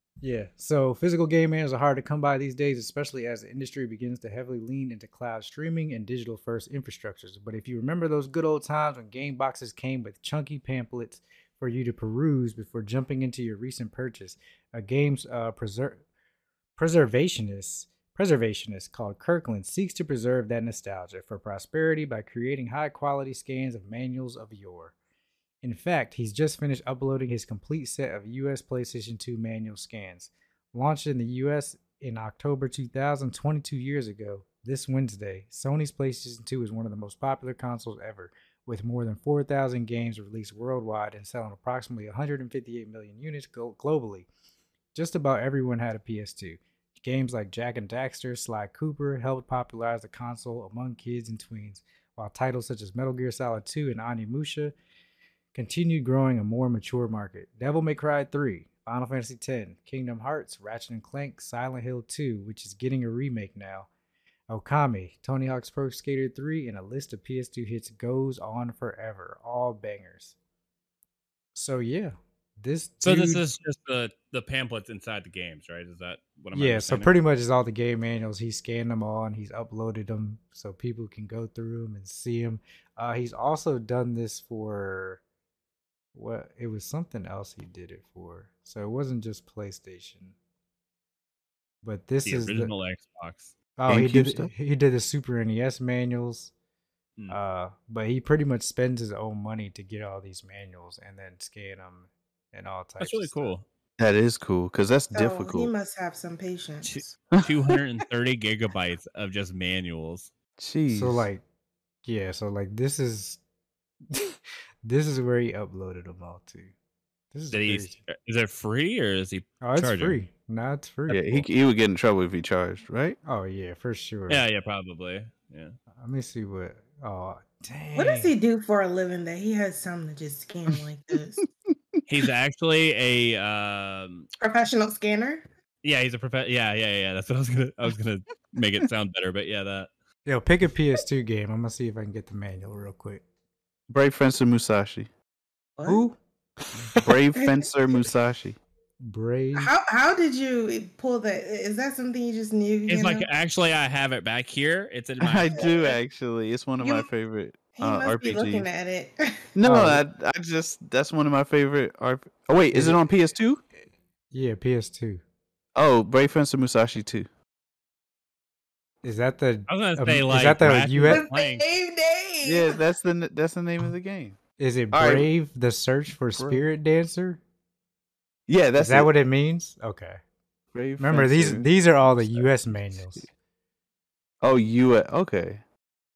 Yeah. So physical game manuals are hard to come by these days, especially as the industry begins to heavily lean into cloud streaming and digital first infrastructures. But if you remember those good old times when game boxes came with chunky pamphlets for you to peruse before jumping into your recent purchase, a game's uh, preser- preservationist preservationist called Kirkland seeks to preserve that nostalgia for prosperity by creating high quality scans of manuals of yore. In fact, he's just finished uploading his complete set of US PlayStation 2 manual scans. Launched in the US in October 2000, 22 years ago, this Wednesday, Sony's PlayStation 2 is one of the most popular consoles ever, with more than 4,000 games released worldwide and selling approximately 158 million units glo- globally. Just about everyone had a PS2. Games like Jack and Daxter, Sly Cooper helped popularize the console among kids and tweens, while titles such as Metal Gear Solid 2 and Animusha continued growing a more mature market. Devil May Cry 3, Final Fantasy X, Kingdom Hearts, Ratchet and Clank, Silent Hill 2, which is getting a remake now, Okami, Tony Hawk's Pro Skater 3, and a list of PS2 hits goes on forever. All bangers. So yeah, this So this dude- is just the the pamphlets inside the games, right? Is that what I'm yeah. So understanding? pretty much it's all the game manuals. He scanned them all and he's uploaded them so people can go through them and see them. Uh, he's also done this for what it was something else he did it for. So it wasn't just PlayStation. But this the is the, original Xbox. oh he GameCube did stuff? he did the Super NES manuals. Mm. Uh, but he pretty much spends his own money to get all these manuals and then scan them and all types. That's of really stuff. cool. That is cool because that's So he difficult. must have some patience. 230 gigabytes of just manuals. Jeez. So like, yeah. So like, this is this is where he uploaded them all to. This is Did he, crazy. is it free or is he? Oh, it's charge 'em? free. No, it's free. yeah, he he would get in trouble if he charged, right? oh yeah, for sure. Yeah, yeah, probably. Yeah. Let me see what. Oh dang. What does he do for a living that he has some to just scan like this? He's actually a um Professional scanner? yeah, he's a prof. Yeah, yeah, yeah. That's what I was gonna I was gonna make it sound better, but yeah, that Yo, pick a PS2 game. I'm gonna see if I can get the manual real quick. Brave Fencer Musashi. What? Who? Brave Fencer Musashi. Brave. How how did you pull that? Is that something you just knew? you it's like know? actually I have it back here. It's in my I do actually. It's one of You- my favorite. he uh, must be looking RPG. at it. No, Oh. I I just that's one of my favorite. RP- oh wait, is it on PS2? Yeah, PS2. Oh, Brave Fencer Musashi 2. Is that the? I was gonna Um, say is like that the Ratchet US and Clank. same day. Yeah, that's the n- that's the name of the game. Is it All right. Brave? The search for Spirit Dancer. Yeah, that's is that it. what it means? Okay. Brave Remember these? Fencer. These are all the Sorry. U.S. manuals. Oh, you uh, okay?